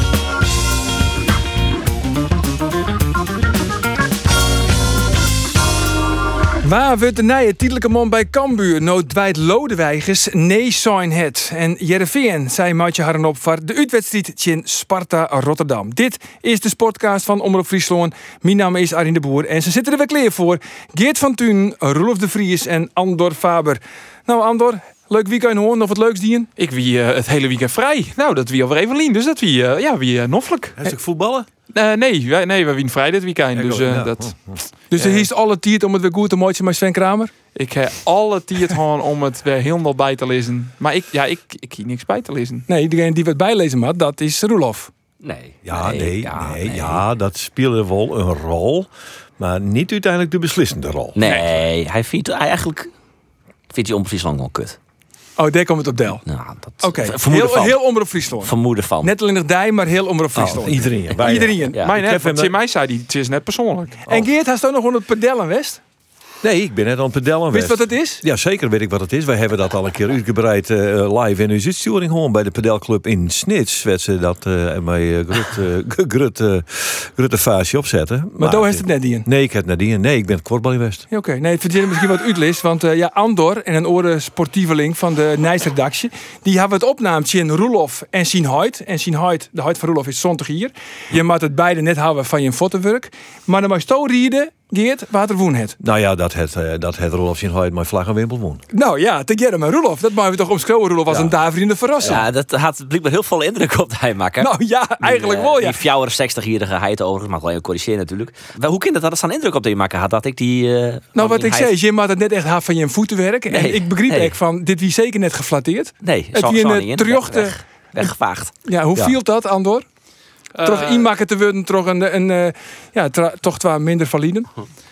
Waar wordt de nije tijdelijke man bij Cambuur? Nou Dwight Lodewijgers, nee zijn het. En Jereveen, zei Maatje Harrenop voor de uitwedstrijd tegen Sparta Rotterdam. Dit is de sportcast van Omroep Friesland. Mijn naam is Arjen de Boer en ze zitten er weer klaar voor. Geert van Thun, Roelof de Vries en Andor Faber. Nou Andor, leuk weekend hoor, of het leuks dien? Ik wie eh, het hele weekend vrij. Nou, dat wie alweer even lien. Dus dat wie, eh, ja, wie eh, noffelijk. Heeft voetballen? Eh, nee, wij, nee, wij wien vrij dit weekend. dus eh, ook, ja. Oh. dat, Dus er is alle tijd om het weer goed te maken met Sven Kramer. ik heb alle tijd gewoon om het weer helemaal bij te lezen. Maar ik, ja, ik, ik hier niks bij te lezen. Nee, degene die wat bijlezen had, dat is Roelof. Nee. Ja, nee, nee, ja, dat speelde wel een rol. Maar niet uiteindelijk de beslissende rol. Nee, hij vindt hij eigenlijk vindt hij onprecies lang gewoon kut. Oh, daar komt het op del. Nou, dat Oké, ver- vermoeden heel, van. heel Omroep Friesland. Vermoeden van. Net alleen nog dij, maar heel omroep Friesland. Oh, iedereen. bijna. Iedereen. Ja. maar ik net, want heb hem- eh, Tim mij zei, die, het is net persoonlijk. En Geert, hij staat nog onder het padellen, West. Nee, ik ben net aan het pedellen. Wist wat het is? Ja, zeker weet ik wat het is. Wij hebben dat al een keer uitgebreid eh, live in uw uitsturing gewoon bij de pedelclub in Snits. Werd ze dat eh met eh, Grut, eh, Grut, eh, Grut de Vaasje opzetten. Maar toen heeft het net die in. Nee, ik heb nadien. Nee, ik ben het kortbal in West. Ja, Oké, nee, het verdient misschien wat uitlist. Want eh, ja, Andor en een oren sportieveling van de Nijsredactie... die hebben het opnaamd zien Roelof en zien Hoyt. En zien Hoyt, de Hoyt van Roelof is zondag hier. Je moet het beide net houden van je fotowerk. Maar dan mag je zo rieden, Geert, wat er woen het. Nou ja, dat het, eh, dat het Rolf Sinhoy mijn vlag en wimpel won. Nou ja, te Gerrit maar Roelof. Dat mogen we toch omschouwen. Roelof was een daarvriende verrassing. ja, dat had blijkbaar heel veel indruk op hij maken. Nou ja, eigenlijk die, eh, wel ja. Die fjouwer 60-jarige heid overigens, mag wel even corrigeren natuurlijk. Maar hoe kind dat dat zo'n indruk op die maken had, dat ik die... eh, Nou, van wat die ik heid- zei, Jim had het net echt hard van je voetenwerk. Nee, En ik begreep nee. echt van, dit wie zeker net geflatteerd. Nee, Het zo, wie zo een, niet in. terjochte- Weg- weg- Weggevaagd. Ja, hoe Ja. viel dat, Andor? toch Eh, inmaken te worden, toch een, een eh, ja, tra- toch waar minder valide. Hm.